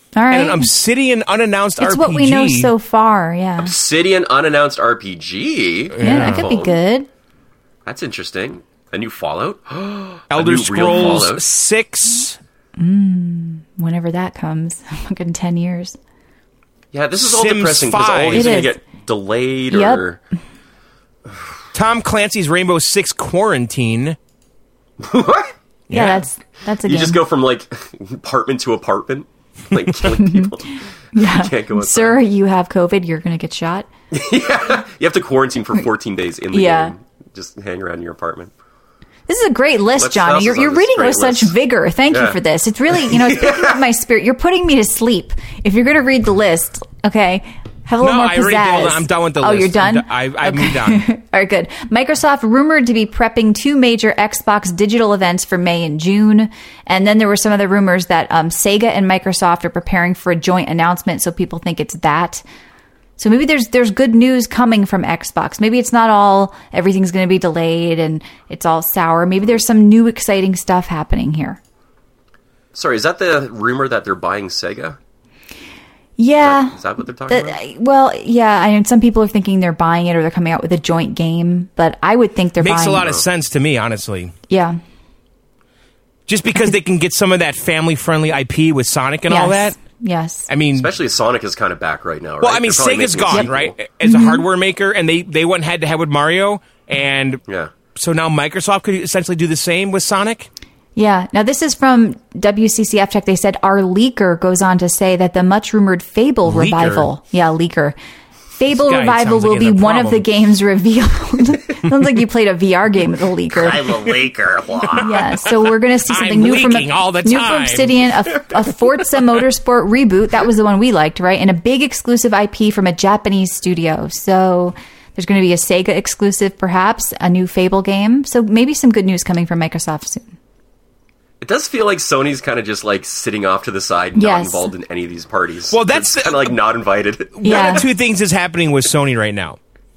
All right. and an Obsidian unannounced it's RPG. what we know so far. Yeah. Obsidian unannounced RPG. Yeah, that could be good. Oh, That's interesting. A new Fallout. A Elder new real Fallout. Scrolls 6. Whenever that comes, fucking 10 years. Yeah, this is all Sims depressing because all 5. these It are gonna is. get delayed Yep. or Tom Clancy's Rainbow Six Quarantine. what? Yeah, that's that's a You game. just go from like apartment to apartment, like killing people. yeah. can't go outside. Sir, you have COVID. You're going to get shot. You have to quarantine for 14 days in the Yeah. game. Just hang around in your apartment. This is a great list, Let's John. house You're, is on you're this reading great with such list. vigor. Thank you Yeah. for this. It's really, you know, it's picking up my spirit. You're putting me to sleep. If you're going to read the list, okay, have a little No, more I already did all pizzazz. that. I'm done with the oh, list. you're I'm done. do- I- I moved on. all right, good. Microsoft rumored to be prepping two major Xbox digital events for May and June, and then there were some other rumors that um, Sega and Microsoft are preparing for a joint announcement. So people think it's that. So maybe there's there's good news coming from Xbox. Maybe it's not all everything's going to be delayed and it's all sour. Maybe there's some new exciting stuff happening here. Sorry, is that the rumor that they're buying Sega? Yeah. Is that what they're That- talking about? well, yeah, I mean, some people are thinking they're buying it or they're coming out with a joint game, but I would think they're Makes buying a lot of sense to me, honestly. Yeah. Just because they can get some of that family-friendly IP with Sonic and all Yes. that. Yes. I mean, Especially as Sonic is kind of back right now. Right? well, I mean, They're probably Sega's making a gone, sequel. right? As Mm-hmm. a hardware maker, and they they went head to head with Mario, and Yeah. so now Microsoft could essentially do the same with Sonic. Yeah. Now, this is from WCCF Tech. They said our leaker goes on to say that the much rumored Fable Leaker? revival. Yeah, leaker. Fable guy revival sounds like will he be has a one of the problem. games revealed. Sounds like you played a VR game with a leaker. I'm a Laker. Wah. Yeah, so we're going to see something I'm new from leaking all the new from time. Obsidian, a, a Forza Motorsport reboot. That was the one we liked, right? And a big exclusive IP from a Japanese studio. So there's going to be a Sega exclusive, perhaps a new Fable game. So maybe some good news coming from Microsoft soon. it does feel like Sony's kind of just like sitting off to the side, not Yes. involved in any of these parties. Well, that's- kind of like not invited. One of two things is happening with Sony right now.